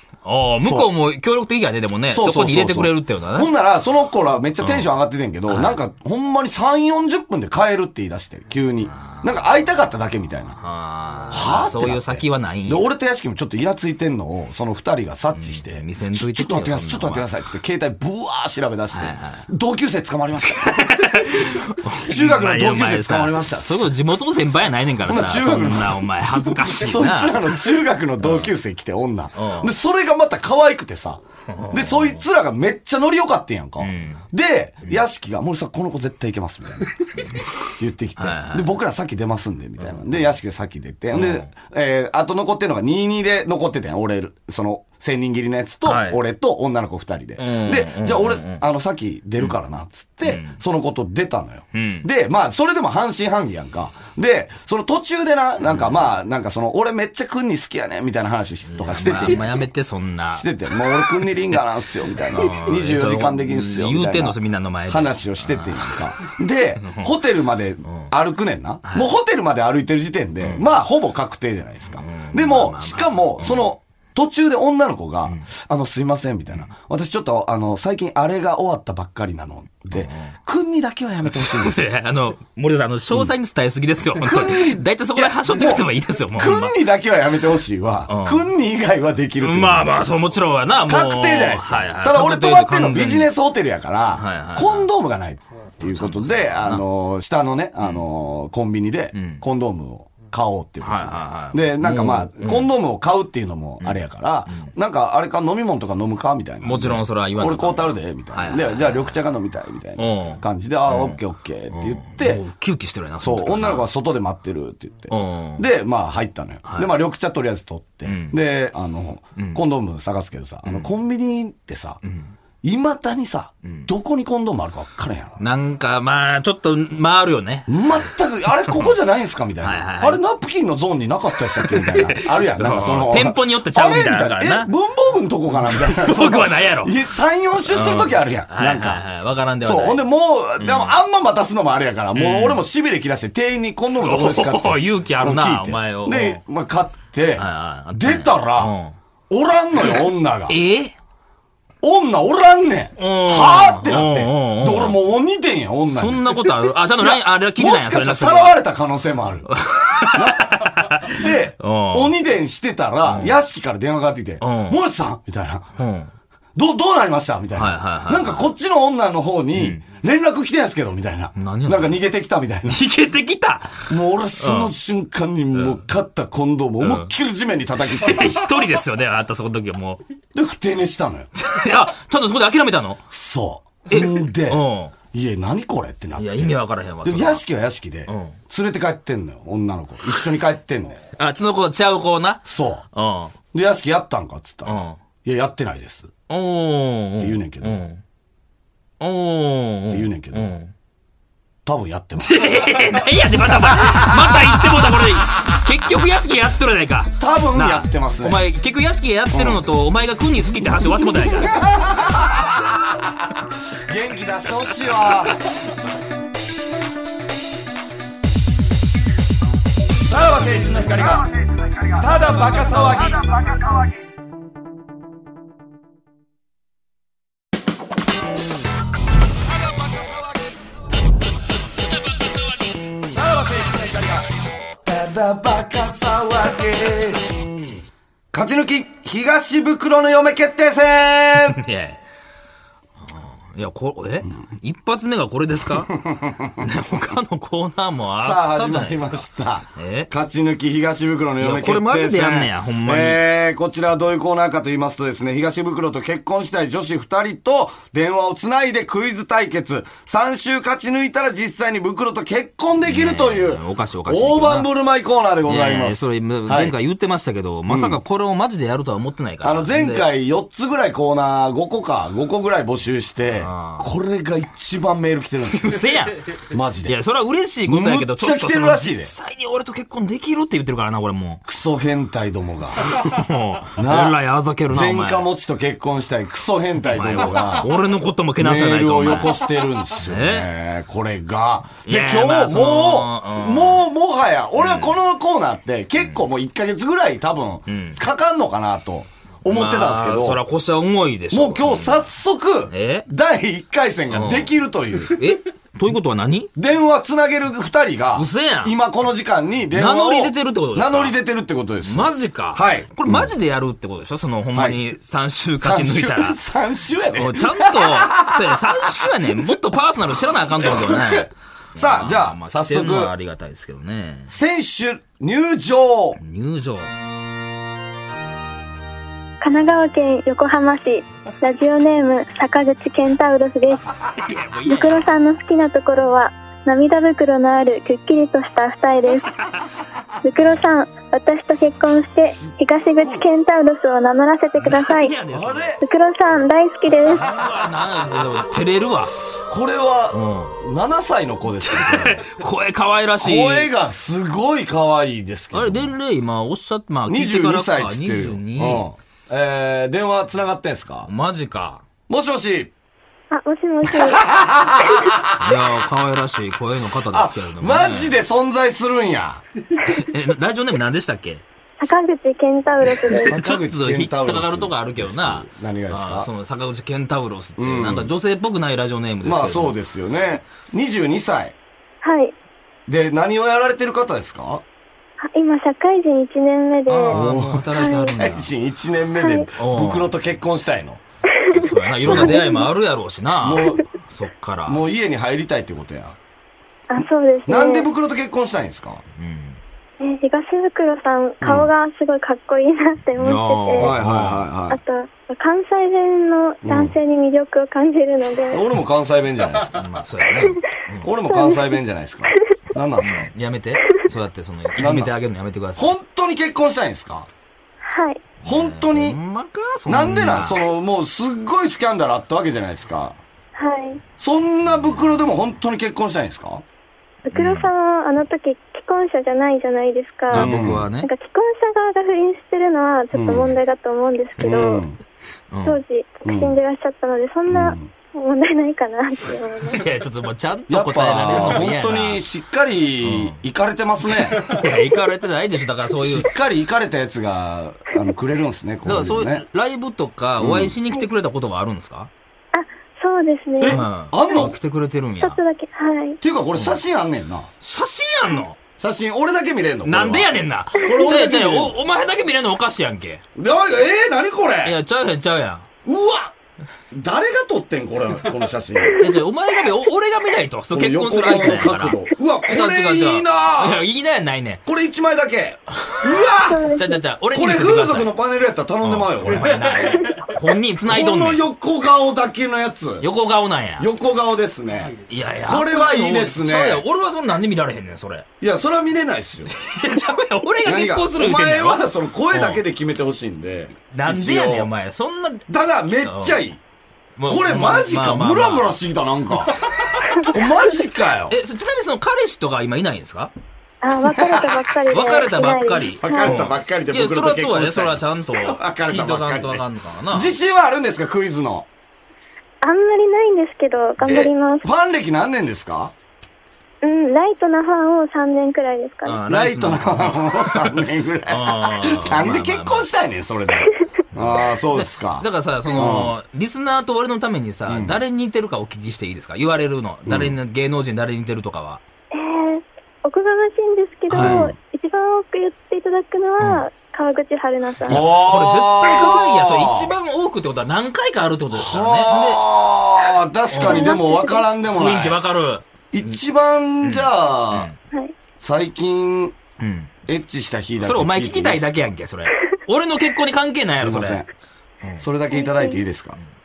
ああ、向こうも協力的やね、でもね。そこに入れてくれるっていうのはほんね。なら、その子らめっちゃテンション上がっててんけど、なんか、ほんまに3、40分で帰るって言い出して、急に。なんか会いたかっただけみたいな。あはあ、あそういう先はないんで、や。俺と屋敷もちょっとイラついてんのを、その二人が察知して、うん見せんといてちょちょっと待ってください、ちそょっんとな待ってくださいって 言って、携帯ブワー調べ出して、同級生捕まりました。中学の同級生捕まりました。それこそ地元の先輩やないねんからさ。ほそんんな中学のな、お前、恥ずかしいそいつらな。の中学の同級生来て女うん。で、それがまた可愛くてさ。で、そいつらがめっちゃノリ良かったんやんか。で、屋敷が、森さん、この子絶対いけます、みたいな。って言ってきてはいは。いで、僕ら先出ますんで、みたいな。で、屋敷で先出て。で、えーあと残ってんのが22で残っててん。俺、その、千人切りのやつとはい、俺と女の子二人で。んでう、んじゃあ俺、あの、さっき出るからな、つって、そのこと出たのよ。で、まあ、それでも半信半疑やんか。で、その途中でな、なんかまあ、なんかその、俺めっちゃくんに好きやねん、みたいな話しとかしてまあて。まあやめて、そんな。してて、もう俺くんにリンガーなんすよ、みたい な。ん24時間できんすよ、みたいな。言うてんのそれみんなの前で話をしててんか。で、ホテルまで歩くねんな。もうホテルまで歩いてる時点で、まあほぼ確定じゃないですか。でも、しかも、その、途中で女の子が、あの、すいません、みたいな。私ちょっと、あの、最近あれが終わったばっかりなので、くんにだけはやめてほしい んですよ。であの、森田さん、あの、詳細に伝えすぎですよ、本当くに。ん大体そこら辺端折ってくれてもいいですよ、もうくほんま。んにだけはやめてほしいわ。くんに以外はできるってことまあまあ、そう、もちろんはな、もう。確定じゃないですか。はいはいただ俺泊まってんの確定で完ビジ全にネスホテルやから、いはいはいコンドームがないっていうことで、あの、下のね、あの、コンビニでコンドームを買おうっていうことで。はいはいはいで、なんかまあ、コンドームを買うっていうのもあれやから、なんかあれか飲み物とか飲むかみたいな。もちろんそれは言わんと俺こうたるで、みたいな。で、じゃあ緑茶が飲みたいみたいうんな感じで、ああ、オッケーオッケーって言って、もうキュウキュしてるよな、そう、女の子子。は外で待ってるって言って。うん。で、まあ入ったのよ。で、まあ緑茶とりあえず取って。で、あの、コンドーム探すけどさ、あの、コンビニってさ、いまだにさ、どこにコンドームあるか分からんやろ。なんか、まあ、ちょっと回るよね。全く、あれここじゃないんすかみたいはいはいな。はいあれナプキンのゾーンになかったでしたっけみたい な。あるやん。なんかその。店舗によってちゃうみたいなのあるからなあれみたいなえ、文房具のとこかなみたいな。僕はないやろ。 3、4周するときあるやん。はないんはかい。はい。わからんではそう。ない。ほんで、もう、でも、あんま待たすのもあれやから、もう俺もしびれ切らして、店員にこんなのどこですかっおおて。 勇気あるなもう聞いてお前をで、まあ、買ってはい、出たら、おらん のよ、女が。ええ女おらんねん。んはぁってなっうて。で、んうんうん俺もう鬼店や、女そに。んなことあ るあ、ちゃんとライン、あれは聞いてないもやしかしたらそされらなわれた可能性 もある。なで、うん鬼伝してたら、屋敷から電話がかかってきて、んもやしさんみたいな。うん。どう、どうなりましたみたいな、はいはいはいなんかこっちの女の方に、連絡来てんすけど、みたいな。何なやんそかれ逃げてきたみたい な。逃げてき たもう俺その瞬間にもう勝ったコンドームを思いっきり地面に叩きつけて、一人ですよね、あなたその時はもう。で、不定寝したのよ。いや、ちゃんとそこで諦めたのそう。んで、ういや、何これってなっん。いや、て。意味わからへんわ。でそもれは屋敷は屋敷で、ん連れて帰ってんのよ、女の子。一緒に帰ってんのよ。あ、ちの子、ちゃう子な。そうん。おう。で、屋敷やったんかって言ったうんら、いや、やってないです。ってー。って言うねんけど、ってん。おー。言うねんけど、ん多分やってます。何やで、また、 また言ってもうた、これ。結局、屋敷やっとるやないか。多分なあやってますね。お前、結局屋敷やってるのと、お前が君に好きって話終わってもうたやないか。元気出してほしいわさらば青春の光がただバカ騒ぎただバカ騒ぎ勝ち抜き東袋の嫁決定戦いやいやうんいや、こえ、一発目がこれです かね他のコーナーもさああったじゃ始まないでりすまか。したえ勝ち抜き東袋の嫁決定戦いやこれマジでやんねやほんまにえー、こちらはどういうコーナーかと言いますとですね東袋と結婚したい女子2人と電話をつないでクイズ対決3週勝ち抜いたら実際に袋と結婚できるという、ねえおかしいおかしいけどな大盤振る舞いコーナーでございいやいまやすそれ、はい前回言ってましたけど、まさかこれをマジでやるとは思ってないから。あの前で。回4つぐらいコーナー5個か5個ぐらい募集してあこれが一番メール来てるんですうよせやん。マジいでや、それは嬉しいことやけど、むっちゃと来てそるのらしいで実際に俺と結婚できるって言ってるからな、これもクソ変態どもがう。もう、えならいあざけるな、お前前。科持ちと結婚したいクソ変お態ど前もが俺のこともけメなさなーいか、ルおをよ前。こしてるんですよね。これが。いで、や今いや日まあ、そものう、もう、もはや、俺はこのコーナーって結構もう1ヶ月ぐらい多分、かかんのかなと思ってたんですけまあそど、ら腰は重いでしょ。もう今日早速え、第1回戦ができるという。えということは何電話つなげる2人がうせや、ん今この時間に電話を名乗り出てるってことですか名乗り出てるってことです。マジか。はいこれマジでやるってことでしょその、ほんまに3週勝ち抜いたら。 3週やで。おいちゃんと、そうや、3週やねん。もっとパーソナル知らなあかんと思うけどね。さあ、じゃまあ、来早てるのはあ速、りがたいですけどね。選手入場。入場。神奈川県横浜市ラジオネーム坂口健太ウロスですいや、もういいやブクロさんの好きなところは涙袋のあるくっきりとした二 重です。袋さん、私と結婚して、東口ケンタウロスを名乗らせてください。やねんそれ袋さん大好きで うす。わなん照れるわ、これうは、ん、 7歳の子ですけど声可愛らしい声がすごい可愛いですけど。あれ年齢今おっしゃってまあ聞いてから22か歳っつってるよ。 22、うんえー、電話繋がってんすかマジかもしもしあ、もしもし。いや可愛らしい声の方であすけれども、、ね、 マジで存在するんや。えラジオネーム何でしたっけ坂口ケンタウロスです。ちょっと引っかかるとこあるけどな。何がですあそかの坂口健太郎って、なんか女性っぽくないラジオネームですけど。まあそうですよね。22歳。はい。で、何をやられてる方ですかあ今、社会人1年目で、あはあ、もう働いてあるん大だ。臣1年目ではい袋と結婚したいの。そうやな。いろんな出会いもあるやろうしな。もうそっから。もう家に入りたいってことや。あ、そうです ね。なんで袋と結婚したいんですかうん。え東袋さん、顔がすごいかっこいいなって思いやーってて、はいはいはいはあと、関西弁の男性に魅力を感じるので、い。俺も関西弁じゃないです か。まあ、そうやね。俺も関西弁じゃないですか。何なんですかやめて。そうやって、その、いじめてあげるのやめてください。本当に結婚したいんですかはい。本当にほんまかそんなんでなんその、もうすっごいスキャンダルあったわけじゃないですか。はい。そんな袋でも本当に結婚したいんですか袋さんはあの時、既婚者じゃないじゃないですか。あなんか僕はね。既婚者側が不倫してるのはちょっと問題だと思うんですけうど、ん。うん当時、独身でいらっしゃったので、そんな問題ないかなって思います。いや、ちょっともうちゃんやとっぱ、答えられるのも嫌本やな当にしっかり、いかれて ますね。いや、行かれてないでしょ。だからそういし うっ。かりいかれたやつが、あの、くれるんですね、こだかういらそうういうね。ライブとかお会いしに来てくれたことはあるんですか、あ、そうですね。えうん、あんの来てくれてるんちょやっと。だけ、はいっ。ていうか、これ写真あんねんな。写真やんの写真、俺だけ見れんのなんでやねねんな。俺ちゃうやんちゃうやんお俺だけ見れるお前だけ見れんのおかしいやんけ。ん。だえー、何こいれや、ちゃうやんちゃうやん。うわ誰が撮ってん、これ、この写真。いや、じゃあお前が見、お俺が見ないと。そう 結婚する相手このだ横かのら。角度。うわ、こ違う違うれ違ういいなぁいや、いいなやないねこれ一枚 だけ。うわん。ちゃうちゃうちゃう、俺にこ見れせてく風ださい。俗のパネルやったら頼んでまうよ、これ。お前な本人繋いどこんのねん。横顔だけのやつ。横顔なんや。横顔ですね。いやいや。これはいいですねちゃうやん俺はそんなんで見られへんねん、それ。いや、それは見れないっすよ。いや、ちゃうやん 俺が何結が婚するお言うてんね前んはその声だけで決めてほしいんで。なんでやねん、お一応。前。そんな、ただ、めっちゃいい。もうこれマジか。ムラムラしてきた、なんか。これマジかよ。え、そちなみにその彼氏とか今いないんですかあ、別れたばっかり で。別れたばっかり。別れたばっかりでいや、そ僕れらはそと結うや婚ね。しそれたはいちゃんと、別れ聞いたとばっかんかりとでわかんのかな。自信はあるんですか、クイズの。あんまりないんですけど、頑張りますえ。ファン歴何年ですかうん、ライトなファンを3年くらいですかね。あライトなファンを3年ぐらあーい。なんで結婚したいねん、それで。ああ、そうです かだ。からさ、その、リスナーと俺のためにさ、誰に似てるかお聞きしていいですか言われるの。誰に、芸能人誰に似てるとかは。えー、おこがましいんですけど、はい一番多く言っていただくのは、川口春奈さん。こはれ絶対可愛いやん。それ一番多くってことは何回かあるってことですからね。ああ、確かにでも分からんでで、も雰囲気わない。かる。一番、じゃあ、い。最近、うん。エッチした日だけそれお前聞きたいだけ。けやんけ、それ。俺の結婚に関係ないやすろ、いそまれ。せん。それだけいただいていいですか